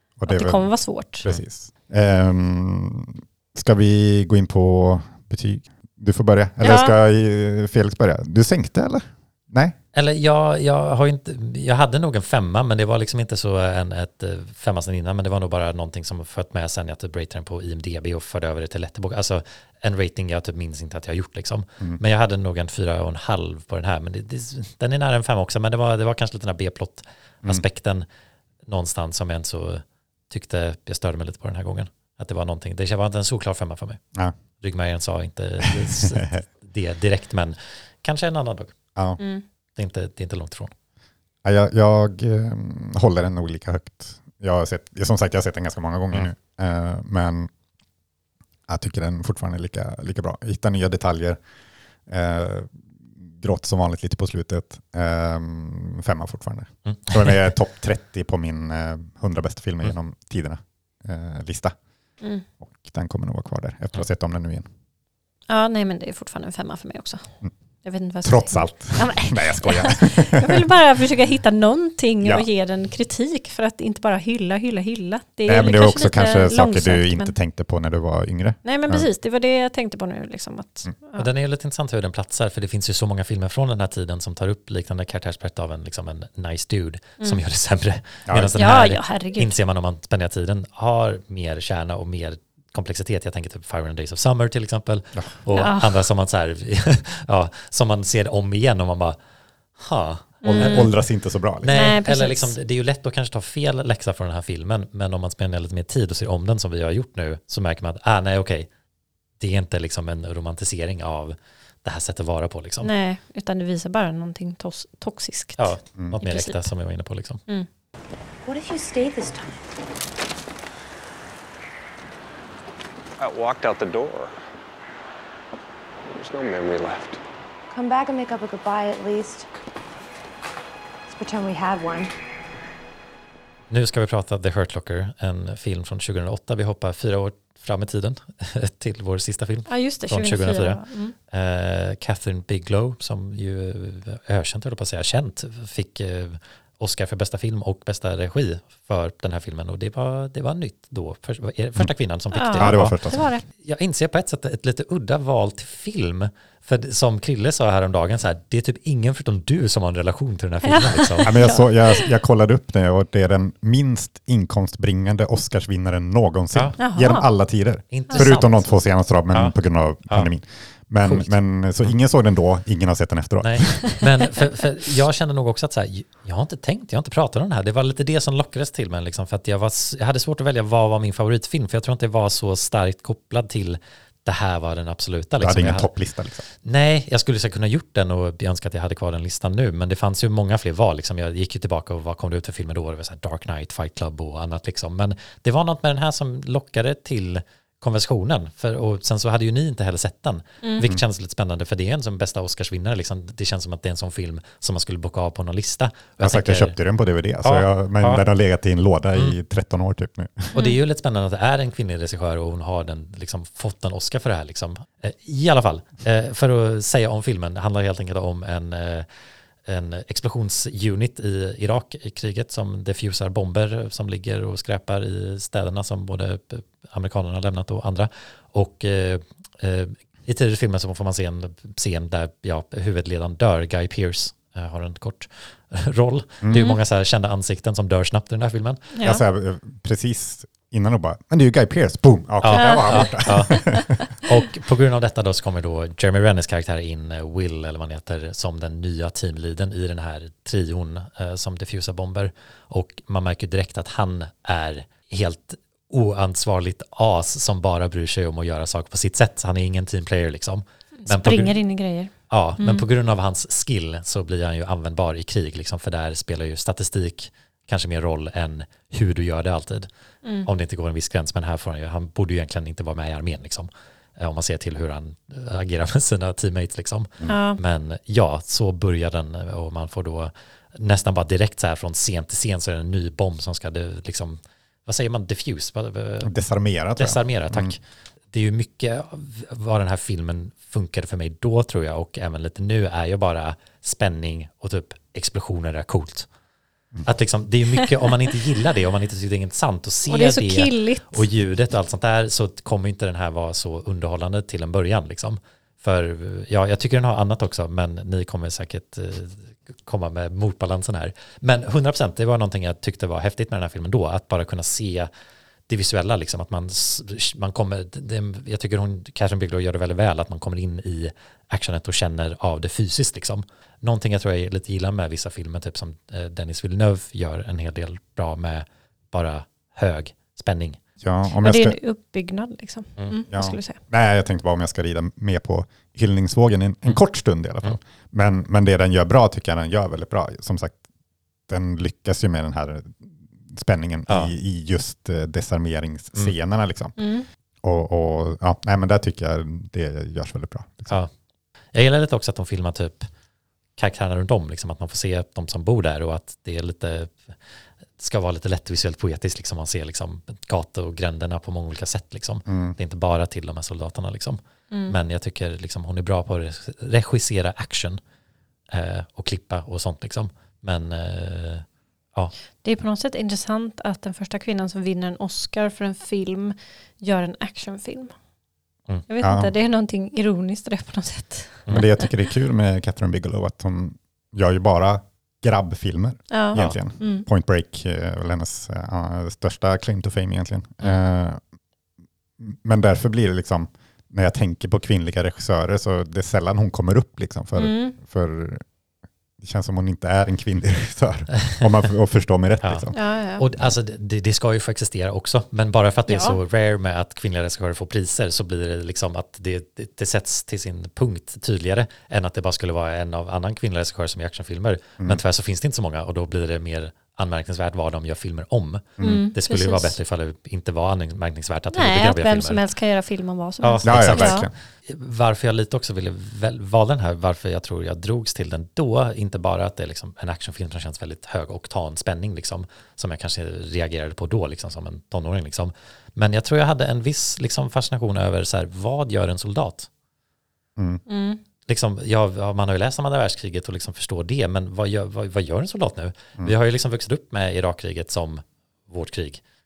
och att det väl- kommer vara svårt. Precis. Um, ska vi gå in på betyg? Du får börja. Eller Ja. ska Felix börja? Du sänkte eller? Nej? Eller jag, jag, har inte, jag hade nog en femma, men det var liksom inte så en ett eh, femma sen innan, men det var nog bara någonting som fött med sen jag typ ratade den på IMDB och förde över det till Letterboxd. Alltså en rating jag typ minns inte att jag har gjort liksom. Mm. Men jag hade nog en fyra och en halv på den här, men det, det, den är nära en femma också, men det var, det var kanske lite den här B-plott-aspekten någonstans som jag inte så tyckte jag störde mig lite på den här gången. Att det var någonting, det var inte en solklar femma för mig. Ja. Ryggmärgen sa inte det direkt, men kanske en annan dag. Ja. Mm. Det är inte, det är inte långt ifrån. Ja, Jag, jag eh, håller den nog lika högt. Jag har sett, som sagt, jag har sett den ganska många gånger Mm. nu. Eh, men jag tycker den fortfarande är lika, lika bra. Jag hittar nya detaljer. Eh, gråt som vanligt lite på slutet. Um, femma fortfarande. Mm. Så den är topp 30 på min uh, 100 bästa filmer Mm. genom tiderna eh, lista. Mm. Och den kommer nog vara kvar där efter att ha sett om den nu igen. Ja, nej men det är fortfarande en femma för mig också. Mm. Jag vet inte vad jag Trots säga. allt. Ja, men, Nej, jag skojar. jag vill bara försöka hitta någonting Ja. och ge den kritik för att inte bara hylla, hylla, hylla. Det är, Nej, men det var också kanske saker du inte men- tänkte på när du var yngre. Nej men Ja. precis, det var det jag tänkte på nu. Liksom, att, Mm. ja. Och den är ju lite intressant hur den platsar, för det finns ju så många filmer från den här tiden som tar upp liknande karaktärsprätt av en, liksom en nice dude som Mm. gör det sämre. Ja, Medan den här inser man om man spenderar tiden har mer kärna och mer komplexitet. Jag tänker typ Fire and Days of Summer till exempel. Ja. Och Ja. andra som man, så här, ja, som man ser om igen och man bara, ha. Och, Mm. Åldras inte så bra. Liksom. Nej, Nej, eller liksom, det är ju lätt att kanske ta fel läxa från den här filmen, men om man spenderar lite mer tid och ser om den som vi har gjort nu, så märker man att, ah, nej okej, det är inte liksom en romantisering av det här sättet att vara på liksom. Nej, utan det visar bara någonting tos- toxiskt. Ja, Mm. något mer äkta som jag var inne på liksom. Mm. What if you stay this time? I walked out the door. There's no memory left. Come back and make up a goodbye at least. Let's pretend we had one. Nu ska vi prata The Hurt Locker, en film från 2008. Vi hoppar fyra år fram i tiden till vår sista film. Ja, just det, Från 2004. 2004. Mm. Eh, Catherine Bigelow, som ju är ökänt, höll jag på att säga, känt, fick eh, Oscar för bästa film och bästa regi för den här filmen. Och det var, det var nytt då. För, första kvinnan som fick Ja. det. Ja, det var första. Det var det. Jag inser på ett sätt ett lite udda val till film. För som Krille sa häromdagen, så här, det är typ ingen förutom du som har en relation till den här filmen. Liksom. Ja, men jag, så, jag, jag kollade upp det och det är den minst inkomstbringande Oscarsvinnaren någonsin. Ja. Genom alla tider. Intressant. Förutom de två senaste men Ja. på grund av pandemin. Men, Coolt. men så ingen såg den då, ingen har sett den efteråt. Nej, men för, för jag kände nog också att så här, jag har inte tänkt, jag har inte pratat om den här. Det var lite det som lockades till mig, liksom, för att jag, var, jag hade svårt att välja vad var min favoritfilm, för jag tror inte det var så starkt kopplad till det här var den absoluta. Du Liksom. hade ingen Jag hade- topplista liksom. Nej, jag skulle kunna gjort den och jag önskar att jag hade kvar den listan nu, men det fanns ju många fler val. Liksom. Jag gick ju tillbaka och vad kom det ut för filmer då? Det var så Dark Knight, Fight Club och annat. Liksom. Men det var något med den här som lockade till konversationen. För, och sen så hade ju ni inte heller sett den, vilket känns lite spännande för det är en som bästa Oscarsvinnare. Liksom. Det känns som att det är en sån film som man skulle bocka av på någon lista. Och Jag, jag tänker- köpte den på DVD, så Ja, jag, men ja. den har legat i en låda i Mm. 13 år typ nu. Och det är ju lite spännande att det är en kvinnlig regissör och hon har den, liksom, fått en Oscar för det här. Liksom. Eh, I alla fall, eh, för att säga om filmen, det handlar helt enkelt om en, eh, en explosionsunit i Irak i kriget som diffusar bomber som ligger och skräpar i städerna som både amerikanerna har lämnat och andra. Och eh, eh, i tidigare filmer så får man se en scen där ja, huvudledaren dör, Guy Pearce eh, har en kort roll. Det är ju många så här kända ansikten som dör snabbt i den här filmen. Ja. Jag så här, eh, precis innan och bara, men det är ju Guy Pearce, boom, ja, okej, Ja. där var han borta. Ja. Och på grund av detta då så kommer då Jeremy Rennes karaktär in, eh, Will eller vad han heter, som den nya teamleadern i den här trion eh, som diffusar bomber. Och man märker direkt att han är helt oansvarligt as som bara bryr sig om att göra saker på sitt sätt. Han är ingen teamplayer liksom. Men Springer in i grejer. ja, men på grund av hans skill så blir han ju användbar i krig, liksom, för där spelar ju statistik kanske mer roll än hur du gör det alltid. Om det inte går en viss gräns, men här får han ju, han borde ju egentligen inte vara med i armén liksom. Eh, Om man ser till hur han eh, agerar med sina teammates liksom. Ja. Men ja, så börjar den eh, och man får då nästan bara direkt så här från scen till scen så är det en ny bomb som ska det, liksom, vad säger man, diffuse? Desarmera. Desarmera, tack. Det är ju mycket av vad den här filmen funkade för mig då tror jag och även lite nu är ju bara spänning och typ explosioner är coolt. Att liksom, det är mycket, om man inte gillar det, om man inte tycker det är intressant och ser Och det är så killigt. och ljudet och allt sånt där så kommer inte den här vara så underhållande till en början liksom. För ja, jag tycker den har annat också, men ni kommer säkert eh, komma med motbalansen här. Men 100% det var någonting jag tyckte var häftigt med den här filmen då, att bara kunna se det visuella, liksom, att man, man kommer, det, jag tycker hon, Catherine Bigelow gör det väldigt väl, att man kommer in i actionet och känner av det fysiskt. Liksom. Någonting jag tror jag lite gillar med vissa filmer, typ som eh, Dennis Villeneuve gör en hel del bra med bara hög spänning. Ja, om Och jag det är ska, en uppbyggnad liksom. Mm, Ja. jag skulle säga. nej, jag tänkte bara om jag ska rida med på hyllningsvågen en, en kort stund i alla fall. Mm. Men, men det den gör bra tycker jag den gör väldigt bra. Som sagt, den lyckas ju med den här spänningen Ja. i, i just eh, desarmeringsscenerna. Liksom. Mm. Och, och ja, nej, men där tycker jag det görs väldigt bra. Liksom. Ja. Jag gillar lite också att de filmar typ karaktärerna runt om, liksom, att man får se de som bor där och att det är lite ska vara lite lätt visuellt poetiskt, liksom man ser liksom gatogränderna på många olika sätt. Liksom. Mm. Det är inte bara till de här soldaterna. Liksom. Men jag tycker liksom, hon är bra på att regissera action eh, och klippa och sånt. Liksom. Men eh, Det är på något sätt intressant att den första kvinnan som vinner en Oscar för en film gör en actionfilm. Mm. Jag vet Ja. inte, det är någonting ironiskt i det på något sätt. Men det jag tycker är kul med Catherine Bigelow att hon gör ju bara grabbfilmer Ja. egentligen. Mm. Point Break är väl hennes eh, största claim to fame egentligen. Mm. Eh, men därför blir det liksom, när jag tänker på kvinnliga regissörer så det är sällan hon kommer upp liksom för, Mm. för det känns som hon inte är en kvinnlig regissör. om man förstår mig rätt. Ja. Liksom. Ja, ja. Och alltså, det, det ska ju få existera också, men bara för att det är så rare med att kvinnliga regissörer får priser så blir det liksom att det, det, det sätts till sin punkt tydligare än att det bara skulle vara en av annan kvinnliga regissörer som gör actionfilmer. Men tyvärr så finns det inte så många och då blir det mer anmärkningsvärt vad de gör filmer om. Mm, Det skulle ju vara precis. bättre ifall det inte var anmärkningsvärt att Nej, att vem filmer. som helst kan göra film om vad som Ja, helst. Ja, ja, verkligen. Varför jag lite också ville valde den här, varför jag tror jag drogs till den då, inte bara att det är liksom en actionfilm som känns väldigt hög oktan spänning, liksom, som jag kanske reagerade på då, liksom, som en tonåring. Liksom. Men jag tror jag hade en viss liksom, fascination över så här, vad gör en soldat? Mm. Mm. Liksom, ja, man har ju läst om andra världskriget och liksom förstår det, men vad gör, vad, vad gör en soldat nu? Mm. Vi har ju liksom vuxit upp med Irakkriget som vårt krig.